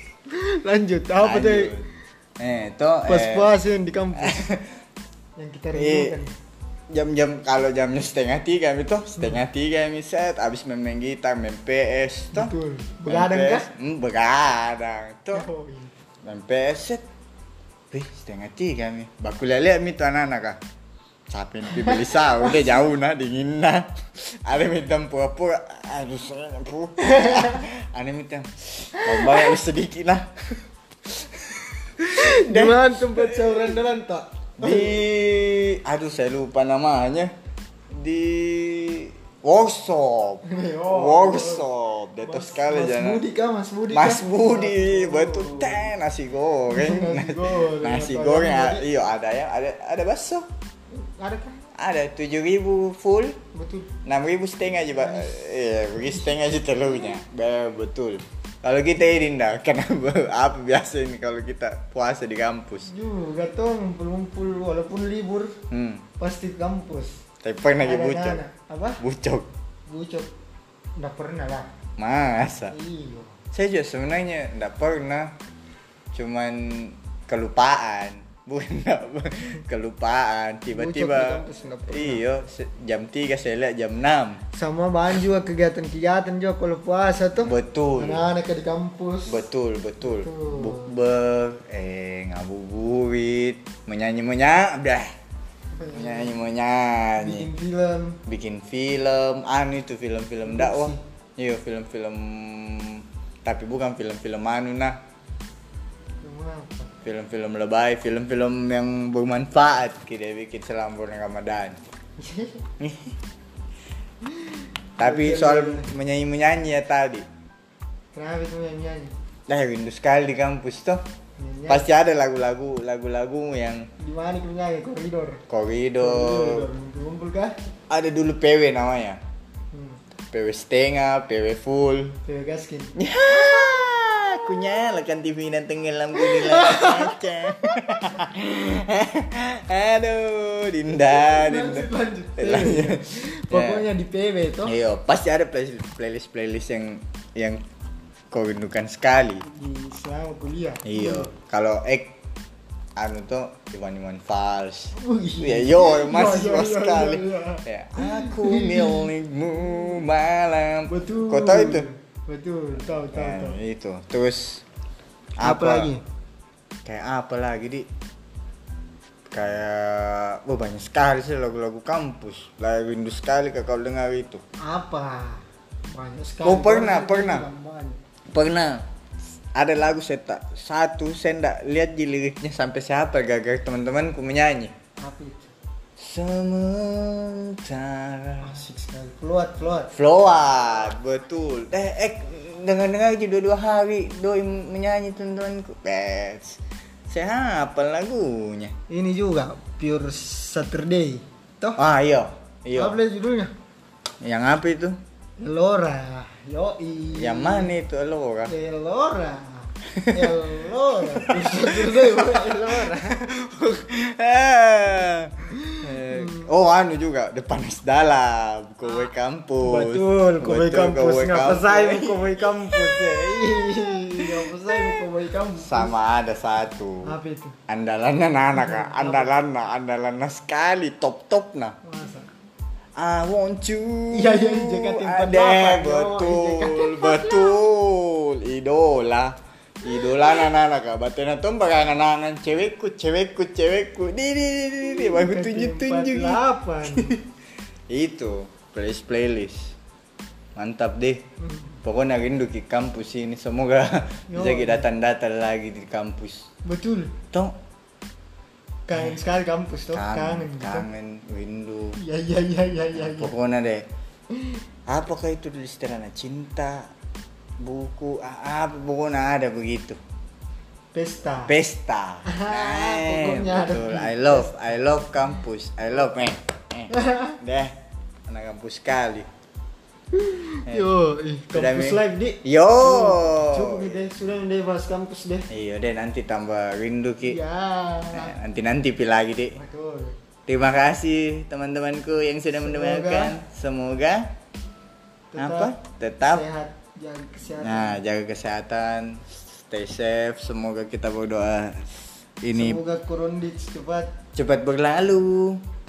Lanjut, apa Lanjut. tuh? Eh, tuh eh, Pas-pas yang di kampus. yang kita Iya. rindukan. jam-jam kalau jamnya setengah tiga itu setengah tiga miset abis main, main gitar main PS tuh Betul. Main Begadang PS, kah? hmm, begadang tuh Oh, iya. main PS set Wih, setengah tiga mi baku lihat mi tuh anak-anak kah Sapi nih beli sahur udah jauh nah dingin nah ada minta pura-pura aduh saya pura ada minta mau sedikit lah. nah Di mana tempat sahuran dalam tak? di aduh saya lupa namanya di workshop Oh. workshop detok Mas sekali jangan Budi kah? Mas Budi kan? Mas kah? Budi Oh. betul teh nasi goreng Nasi goreng, nasi atau goreng ayam a- iya ada ya ada ada bakso Ada kah? ada tujuh ribu full Betul. enam ribu setengah aja pak iya bagi setengah aja telurnya Be- betul kalau kita ini dah kenapa apa biasa ini kalau kita puasa di kampus Juga tuh ngumpul-ngumpul walaupun libur hmm pasti ke kampus. tapi pernah lagi Ada bucok anak. Apa? bucok Bucok. Nggak pernah lah. Masa? Iya. Saya juga sebenarnya nggak pernah Cuman kelupaan Bukan nggak pernah. kelupaan Bucok di Tiba-tiba kampus nggak pernah. Iya se- jam 3 saya lihat jam 6 Sama bahan juga kegiatan-kegiatan juga kalau puasa tuh. Betul Anak-anak di kampus. Betul, betul Betul. Bukber Eh ngabuburit Menyanyi-menyanyi Dah ya? Menyanyi-menyanyi Bikin film. bikin film anu itu film-film dakwah iya film-film tapi bukan film-film anu nah Cuma apa? film-film lebay film-film yang bermanfaat kita bikin selama bulan Ramadan tapi soal menyanyi menyanyi ya tadi Kenapa itu nyanyi-nyanyi? dah rindu sekali di kampus tuh Nyanyi-nyanyi. pasti ada lagu-lagu lagu-lagu yang Di mana kita nyanyi? Koridor. koridor Kumpul kah? ada dulu PW namanya Hmm. PW setengah PW full Cewek gaskin. Ya, aku nyalakan TV dan tenggelam ke dalam kaca. Aduh, Dinda, Dinda. Lanjut, lanjut. Lanjut. Ya. Pokoknya di PB toh. Iya, pasti ada playlist playlist yang yang kau rindukan sekali. Di selama kuliah. Iya, kalau ek anu tuh Iwan Iwan Fals. Wih. Ya Iya, yo masih Yo, yo, yo, sekali. yo, yo. Ya, aku milikmu malam. Betul. Kau tahu itu? Betul, tahu tahu Nah, tahu. itu. Terus Apa lagi? Kayak apa lagi, Di? Kayak oh, banyak sekali sih lagu-lagu kampus. Lah rindu sekali ke kalau dengar itu. Apa? Banyak sekali. Oh, pernah, Banyak, pernah. banyak. Pernah ada lagu saya tak satu saya ndak lihat di liriknya sampai siapa gara-gara teman-temanku menyanyi. Apa itu? Sementara Asik sekali. Keluar, keluar. Float, betul. Eh, eh dengar-dengar aja dua-dua hari doi menyanyi teman-temanku. Bes. Saya hafal lagunya. Ini juga Pure Saturday. Toh? Ah, iya. Iya. Apa lagi judulnya? Yang apa itu? Elora. Yoi. Ya, Yang mana itu lo Elora. Ya Allah. Jujur deh, Bu. Ya Allah. Ah. Eh, Oh anu juga depan es dalam kowe kampus Betul, koboi Betul, kampus kowe ngapa kampus. saya koboi kampus ya? Ih, Ngapa saya koboi kampus? sama ada satu Apa itu? andalannya nana kak andalannya andalannya sekali top top nah Masa? I want you Iya, iya, JKT48, ada yo, Iya, betul betul idola idola nana kak batena tuh bakal nganangan cewekku cewekku cewekku di di di di Iya, di baru tunjuk tunjuk Delapan. itu playlist playlist mantap deh pokoknya rindu ke kampus ini semoga Hmm. Yo. bisa kita datang datang lagi di kampus Betul. toh Kangen sekali kampus tuh. Kangen. kangen gitu. kangen rindu Iya iya iya iya iya. iya. pokoknya deh apakah itu tulis terana cinta buku ah, apa pokoknya ada begitu Pesta. pesta Eh, pokoknya ada betul begitu. I love I love kampus I love eh, eh. deh anak kampus sekali Yo, ih, kampus Mi? live di. yo Cukup deh, sudah deh bahas kampus deh. iya deh nanti tambah rindu ki Ya. nanti nanti pi lagi deh Betul. terima kasih teman-temanku yang sudah mendengarkan semoga Tetap apa tetap Sehat, jaga kesehatan. Nah, jaga kesehatan, stay safe. Semoga kita berdoa ini Semoga korondit cepat. cepat berlalu,